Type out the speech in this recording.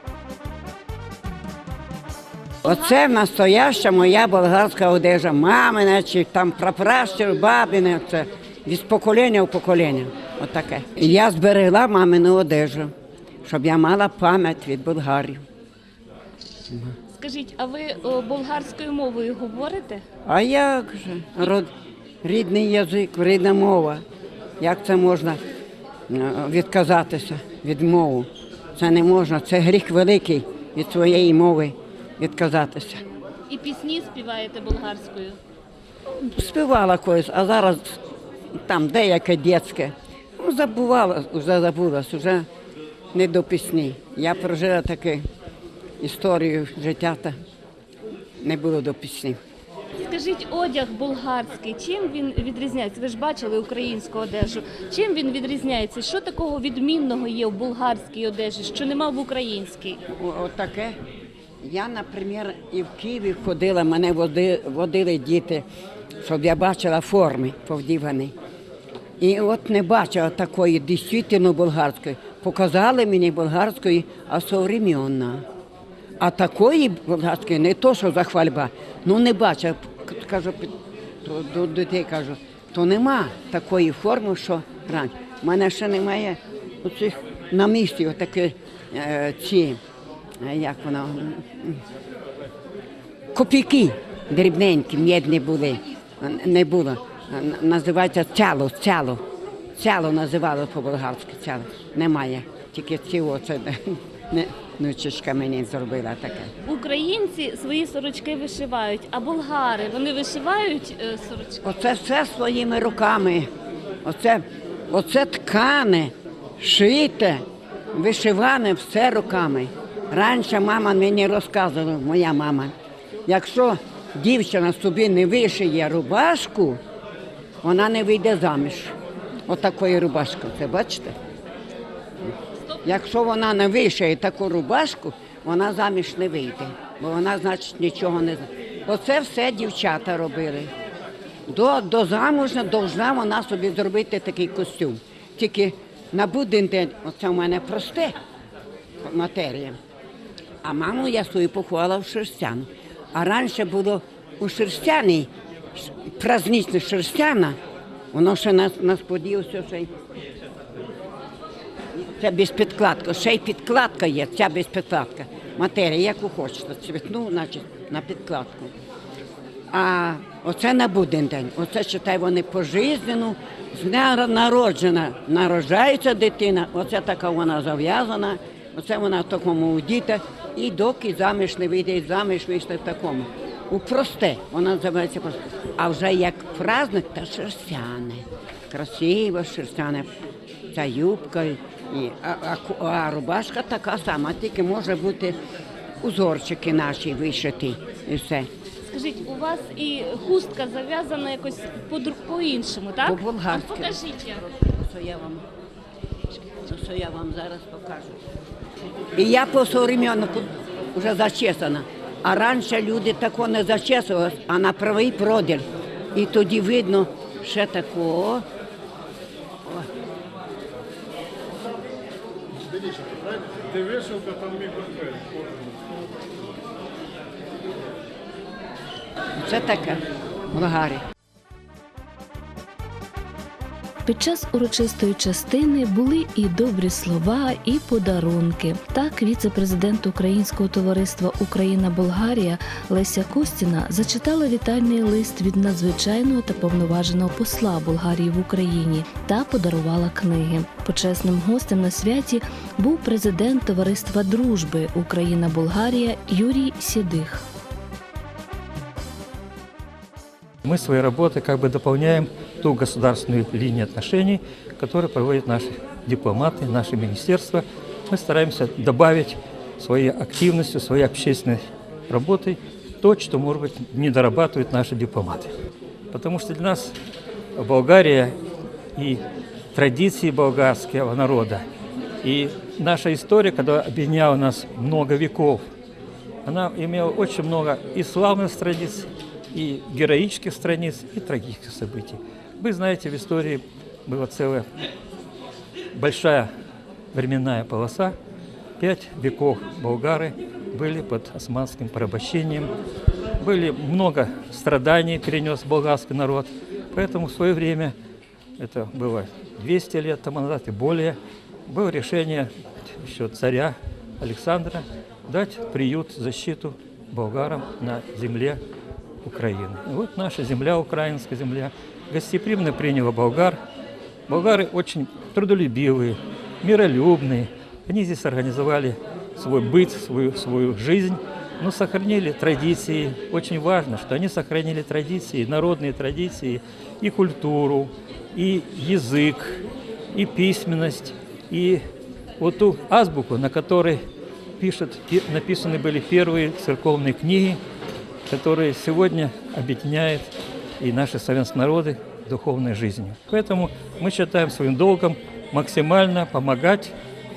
Оце настояща моя болгарська одежа. Мамина чи там прапраща, бабина. Це від покоління в покоління. Отаке. І я зберегла мамину одежу, щоб я мала пам'ять від болгарів. Скажіть, а ви о, болгарською мовою говорите? А як же? Род, рідний язик, рідна мова. Як це можна е, відказатися від мови? Це не можна. Це гріх великий від своєї мови відказатися. І пісні співаєте болгарською? Співала колись, а зараз там деяке дітське. Ну, забувала, вже забулась, вже не до пісні. Я прожила таку історію життя, та не було до пісні. Скажіть, одяг болгарський, чим він відрізняється? Ви ж бачили українську одежу. Чим він відрізняється? Що такого відмінного є в болгарській одежі, що нема в українській? Отаке. Я, наприклад, і в Києві ходила, мене води, водили діти, щоб я бачила форми повдівані. І от не бачила такої дійсно болгарської. Показали мені болгарської, а современна. А такої болгарської не то, що захвальба, ну не бачу. Кажу, то, до дітей кажу, то нема такої форми, що раніше. У мене ще немає оцих на місці отакі е, ці, е, як воно, копійки дрібненькі, м'єдні були, не було. Називається цяло, цяло. Цяло називали по-болгарськи, цяло. Немає. Тільки ці оце не, внучечка мені зробила таке. Українці свої сорочки вишивають, а болгари вони вишивають е, сорочки. Оце все своїми руками. Оце, оце ткане, шите, вишиване все руками. Раніше мама мені розказувала, моя мама, якщо дівчина собі не вишиє рубашку, вона не вийде заміж. Отакої рубашки, це бачите? Якщо вона не вишиє таку рубашку, вона заміж не вийде, бо вона, значить, нічого не знає. Оце все дівчата робили. До, до замужня должна вона собі зробити такий костюм. Тільки на буден день, оце в мене просте матерія. А маму я свою поховала в шерстяну. А раніше було у шерстяній, празднична шерстяна, воно ще на, на споді ось ще й це без підкладки. Ще й підкладка є, ця без підкладка. Матерія, яку хочете, цвітну, значить, на підкладку. А оце на буден день. Оце читай вони пожизнену, з дня народжена, народжається дитина, оце така вона зав'язана, оце вона в такому одіта, і доки заміж не вийде, заміж вийшли в такому. У просте, вона називається просте. А вже як праздник, та шерстяне. Красиво шерстяне. Ця юбка, і, а, а, а рубашка така сама, тільки може бути узорчики наші вишиті і все. Скажіть, у вас і хустка зав'язана якось по-іншому, так? По-болгарськи. А Покажіть. Що я вам, що я вам зараз покажу. І я по современнику вже зачесана. А раніше люди тако не зачесували, а на правий проділь. І тоді видно ще такого. Це таке Болгарія. Під час урочистої частини були і добрі слова, і подарунки. Так, віце-президент Українського товариства Україна-Болгарія Леся Костіна зачитала вітальний лист від надзвичайного та повноваженого посла Болгарії в Україні та подарувала книги. Почесним гостем на святі був президент Товариства дружби Україна-Болгарія Юрій Сідих. Мы своей работой как бы дополняем ту государственную линию отношений, которую проводят наши дипломаты, наши министерства. Мы стараемся добавить своей активностью, своей общественной работой то, что, может быть, не дорабатывают наши дипломаты. Потому что для нас Болгария и традиции болгарского народа, и наша история, когда объединяла нас много веков, она имела очень много и славных страниц, и героических страниц, и трагических событий. Вы знаете, в истории была целая большая временная полоса. Пять веков болгары были под османским порабощением. Были много страданий перенес болгарский народ. Поэтому в свое время, это было 200 лет тому назад и более, было решение еще царя Александра дать приют, защиту болгарам на земле Украины. И вот наша земля, украинская земля, гостеприимно приняла болгар. Болгары очень трудолюбивые, миролюбные. Они здесь организовали свой быт, свою, свою жизнь, но сохранили традиции. Очень важно, что они сохранили традиции, народные традиции, и культуру, и язык, и письменность, и вот ту азбуку, на которой пишет, пи- написаны были первые церковные книги, которые сегодня объединяют и наши славянские народы духовной жизнью. Поэтому мы считаем своим долгом максимально помогать